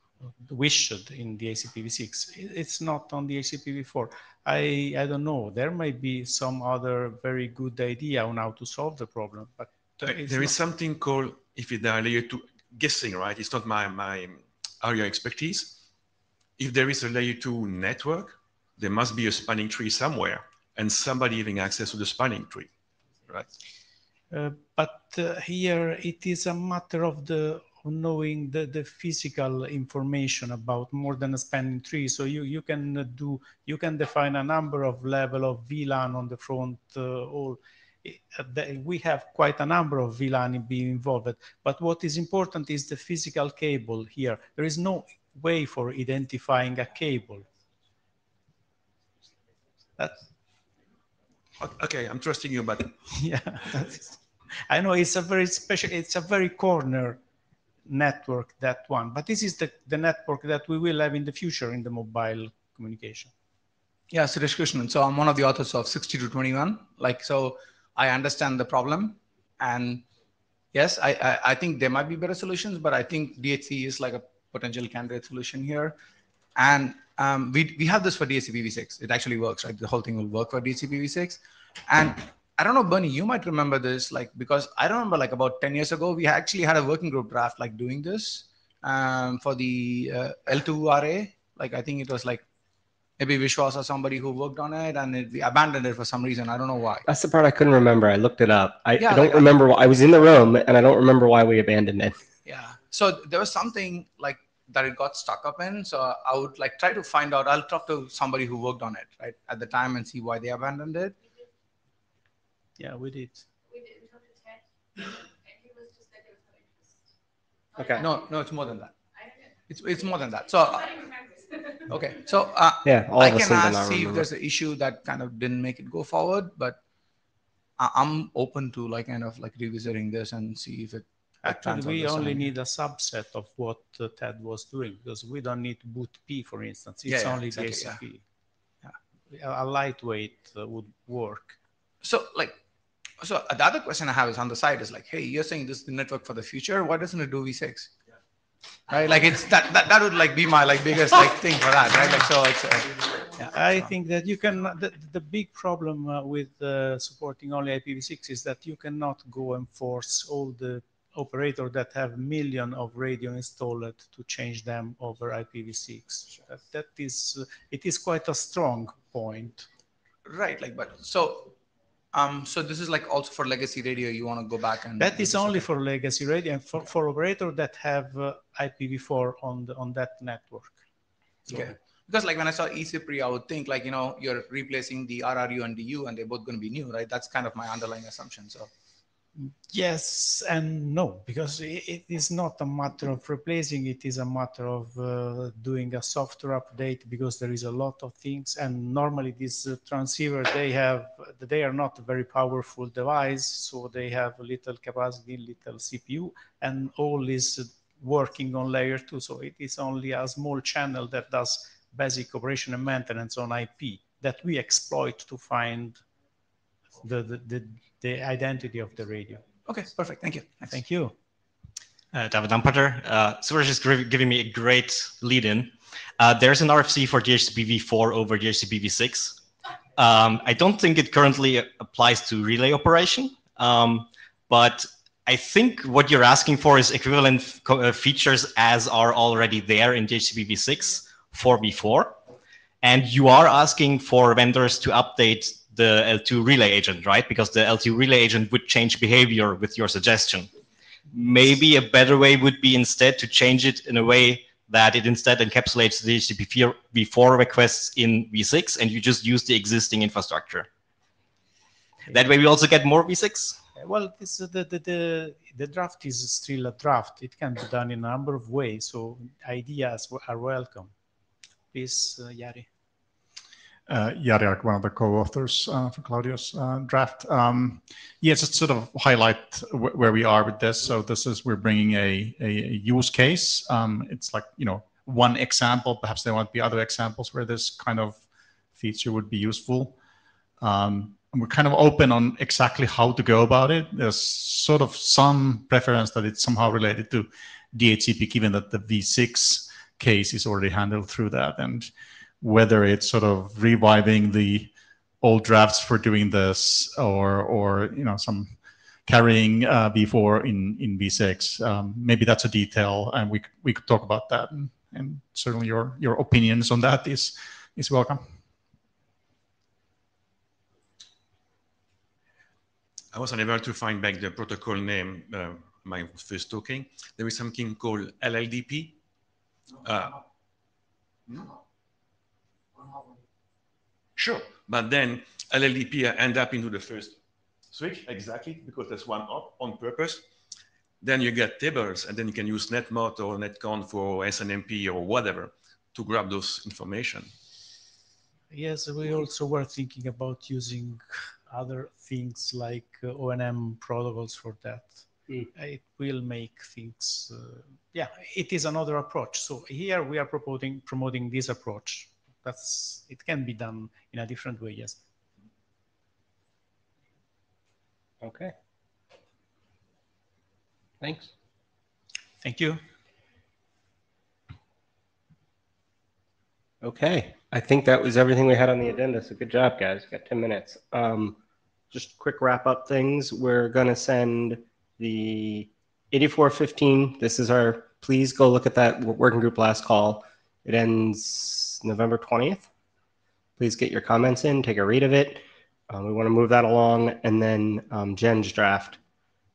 wished in the ACP v6. It's not on the ACP v4. I, I don't know. There might be some other very good idea on how to solve the problem, but There is something called, if it's a layer two, guessing, right? It's not my, my area expertise. If there is a layer two network, there must be a spanning tree somewhere and somebody having access to the spanning tree, right? Uh, but uh, here it is a matter of the of knowing the, the physical information about more than a spanning tree. So you, you can do you can define a number of level of VLAN on the front uh, all. Uh, We have quite a number of VLAN being involved, but what is important is the physical cable here. There is no way for identifying a cable. That, O- Okay, I'm trusting you, but yeah i know it's a very special it's a very corner network that one but this is the, the network that we will have in the future in the mobile communication Yeah, Suresh Krishnan. So I'm one of the authors of 60 to 21. Like, so I understand the problem. And yes, I, I, I think there might be better solutions, but I think DHC is like a potential candidate solution here. And um, we, we have this for DHCP-v6. It actually works, right? The whole thing will work for DHCP-v6. And I don't know, Bernie, you might remember this, like, because I remember like about 10 years ago, we actually had a working group draft like doing this um, for the uh, L2RA. Like, I think it was like maybe Vishwas or somebody who worked on it and it, we abandoned it for some reason. I don't know why. That's the part I couldn't remember. I looked it up. I, Yeah, I don't like, remember. Why, I was in the room and I don't remember why we abandoned it. Yeah. So there was something like that it got stuck up in. So I would like try to find out. I'll talk to somebody who worked on it right at the time and see why they abandoned it. Yeah we did Okay. No, no, it's more than that. It's it's more than that. So uh, okay. So uh, Yeah, all I of a can sudden I ask see if remember. there's an issue that kind of didn't make it go forward, but I- I'm open to like kind of like revisiting this and see if it. actually we there's only something. need a subset of what uh, ted was doing because we don't need boot p for instance it's Yeah, yeah, only exactly, the yeah. acp a, a lightweight uh, would work So like, so the other question I have is on the side is like, hey, you're saying this is the network for the future. Why doesn't it do V6? Right? Like it's that, that that would like be my like biggest like thing for that, right? Like so it's uh, yeah. I think that you can. The, the big problem uh, with uh, supporting only IPv6 is that you cannot go and force all the operator that have million of radio installed to change them over IPv6. That, that is, uh, it is quite a strong point. right. Like, but so um so this is like also for legacy radio. You want to go back and That is only for legacy radio and for, for operator that have uh, IPv4 on the, on that network. So- Okay. Because like when I saw eCPRI, I would think like you know you're replacing the RRU and DU, and they're both going to be new, right? That's kind of my underlying assumption. So Yes and no, because it is not a matter of replacing, it is a matter of uh, doing a software update because there is a lot of things. And normally these uh, transceivers, they have, they are not a very powerful device. So they have little capacity, little CPU, and all is working on layer two. So it is only a small channel that does basic operation and maintenance on IP that we exploit to find the, the, the, the identity of the radio. okay, perfect. Thank you. Thanks. Thank you. Uh, David Lamparter. Uh, Suresh is giving me a great lead in. Uh, there's an RFC for DHCP-v4 over DHCP-v6. Um, I don't think it currently applies to relay operation, um, but I think what you're asking for is equivalent co- uh, features as are already there in DHCP-v6 for v4. And you are asking for vendors to update the L2 relay agent, right? Because the L2 relay agent would change behavior with your suggestion. maybe a better way would be instead to change it in a way that it instead encapsulates the DHCP v4 requests in v6 and you just use the existing infrastructure. That way we also get more v6? Well, this, the, the, the, the draft is still a draft. It can be done in a number of ways, so ideas are welcome. Please, uh, Jari. Uh, one of the co-authors uh, for Claudio's uh, draft. Um, yeah, just sort of highlight where we are with this. So this is we're bringing a, a, use case. Um, it's like you know one example. Perhaps there might be other examples where this kind of feature would be useful. Um, and we're kind of open on exactly how to go about it. There's sort of some preference that it's somehow related to DHCP, given that the V6 case is already handled through that, and whether it's sort of reviving the old drafts for doing this, or or you know some carrying uh, V4 in in V6. Um, maybe that's a detail, and we we could talk about that, and, and certainly your your opinions on that is is welcome. I was unable to find back the protocol name, uh, my first talking. There is something called LLDP. Uh, Sure, but then LLDP end up into the first switch, exactly, because that's one up on purpose. Then you get tables, and then you can use netmod or NETCONF or SNMP or whatever to grab those information. Yes, we also were thinking about using other things like uh, ONM protocols for that. Mm. It will make things, uh, yeah, it is another approach. So here we are promoting, promoting this approach. That's, it can be done in a different way, yes. Okay. Thanks. Thank you. Okay, I think that was everything we had on the agenda. So good job, guys. Got 10 minutes. Um, just quick wrap up things. We're going to send the 8415. This is our, please go look at that working group last call. It ends November 20th. Please get your comments in, take a read of it. Um, we want to move that along. And then um, Jen's draft.